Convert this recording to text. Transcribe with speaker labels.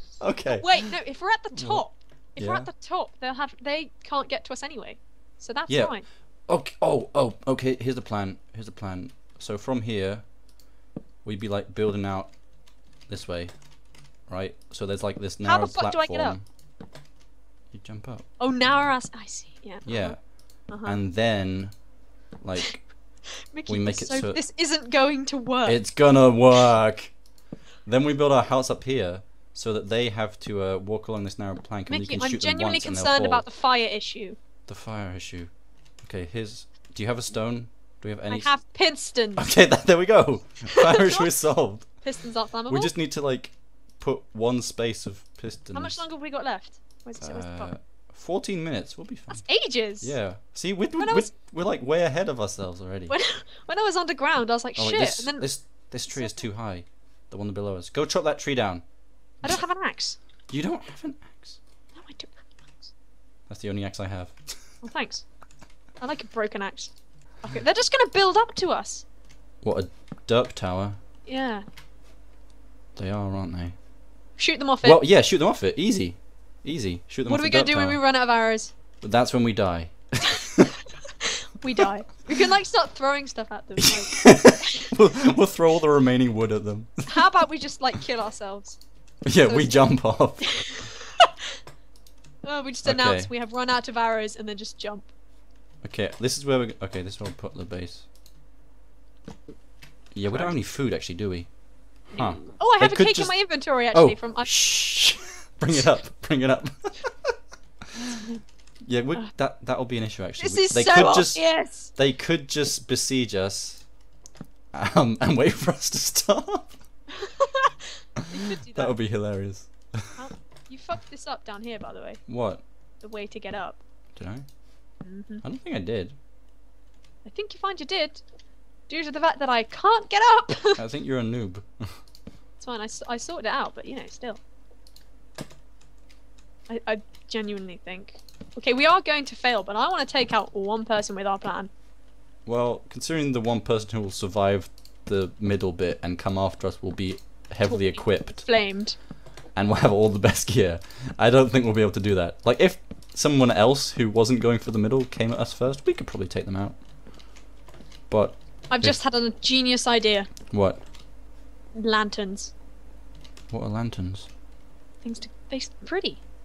Speaker 1: okay.
Speaker 2: Wait, no. If we're at the top, if we're at the top, they'll have. They can't get to us anyway. So that's
Speaker 1: Yeah.
Speaker 2: fine.
Speaker 1: Okay. Oh, oh. Okay. Here's the plan. Here's the plan. So from here, we'd be like building out this way, right? So there's like this narrow How
Speaker 2: the fuck do I get up?
Speaker 1: platform. You jump up.
Speaker 2: Oh, narrow ass. I see. Yeah.
Speaker 1: Yeah.
Speaker 2: Uh-huh.
Speaker 1: And then, like,
Speaker 2: Micky,
Speaker 1: we make it
Speaker 2: so
Speaker 1: so-
Speaker 2: this isn't going to work.
Speaker 1: it's gonna work. Then we build our house up here so that they have to uh, walk along this narrow plank and we can
Speaker 2: I'm
Speaker 1: shoot them
Speaker 2: genuinely
Speaker 1: once and they'll
Speaker 2: concerned about the fire issue.
Speaker 1: the fire issue. Okay, here's. Do you have a stone? Do we have any?
Speaker 2: I have pistons.
Speaker 1: Okay, that, there we go. Fire issue is solved.
Speaker 2: Pistons aren't flammable.
Speaker 1: We just need to like put one space of pistons.
Speaker 2: How much longer have we got left? Where's where's the
Speaker 1: Uh, 14 minutes. We'll be fine.
Speaker 2: That's ages.
Speaker 1: Yeah. See, we're, we're,
Speaker 2: was-
Speaker 1: we're like way ahead of ourselves already.
Speaker 2: When when I was underground, I was like,
Speaker 1: oh,
Speaker 2: shit.
Speaker 1: wait, this,
Speaker 2: and then
Speaker 1: this this tree is too high. The one below us. Go chop that tree down.
Speaker 2: I don't have an axe.
Speaker 1: You don't have an axe.
Speaker 2: No, I don't have an axe.
Speaker 1: That's the only axe I have.
Speaker 2: Well, thanks. I like a broken axe. Okay, they're just gonna build up to us.
Speaker 1: what a derp tower.
Speaker 2: Yeah.
Speaker 1: They are, aren't they?
Speaker 2: Shoot them off it.
Speaker 1: Well, yeah. Shoot them off it. Easy. Easy. Shoot them
Speaker 2: what
Speaker 1: off
Speaker 2: are we gonna do when we run out of arrows?
Speaker 1: But That's when we die.
Speaker 2: We die. we can like start throwing stuff at them. Like,
Speaker 1: we'll, we'll throw all the remaining wood at them.
Speaker 2: how about we just like kill ourselves?
Speaker 1: yeah,
Speaker 2: So
Speaker 1: we jump off.
Speaker 2: Oh, we just
Speaker 1: Okay.
Speaker 2: announce we have run out of arrows and then just jump.
Speaker 1: Okay, this is where we. Okay, this is where we put the base. Yeah, we don't have any food actually, do we? Huh.
Speaker 2: Oh, I have a cake
Speaker 1: just-
Speaker 2: in my inventory actually
Speaker 1: oh,
Speaker 2: from.
Speaker 1: Shh! Bring it up. Bring it up. yeah, we, that that'll be an issue actually.
Speaker 2: this
Speaker 1: We-
Speaker 2: is
Speaker 1: they
Speaker 2: so
Speaker 1: could
Speaker 2: obvious.
Speaker 1: just they could just besiege us, um, and wait for us to stop.
Speaker 2: You could do
Speaker 1: That
Speaker 2: that.
Speaker 1: would be hilarious.
Speaker 2: You fucked this up down here, by the way.
Speaker 1: What?
Speaker 2: The way to get up.
Speaker 1: Did I?
Speaker 2: hmm
Speaker 1: I don't think I did.
Speaker 2: I think you find you did, due to the fact that I can't get up.
Speaker 1: I think you're a noob.
Speaker 2: it's fine. I, I sorted it out, but you know, still. I, I genuinely think. Okay, we are going to fail, but I want to take out one person with our plan.
Speaker 1: well, considering the one person who will survive the middle bit and come after us will be heavily equipped
Speaker 2: Flamed.
Speaker 1: and will have all the best gear, I don't think we'll be able to do that. Like if someone else who wasn't going for the middle came at us first, we could probably take them out. But
Speaker 2: I've just had a genius idea.
Speaker 1: what?
Speaker 2: Lanterns.
Speaker 1: What are lanterns?
Speaker 2: Things to. They pretty.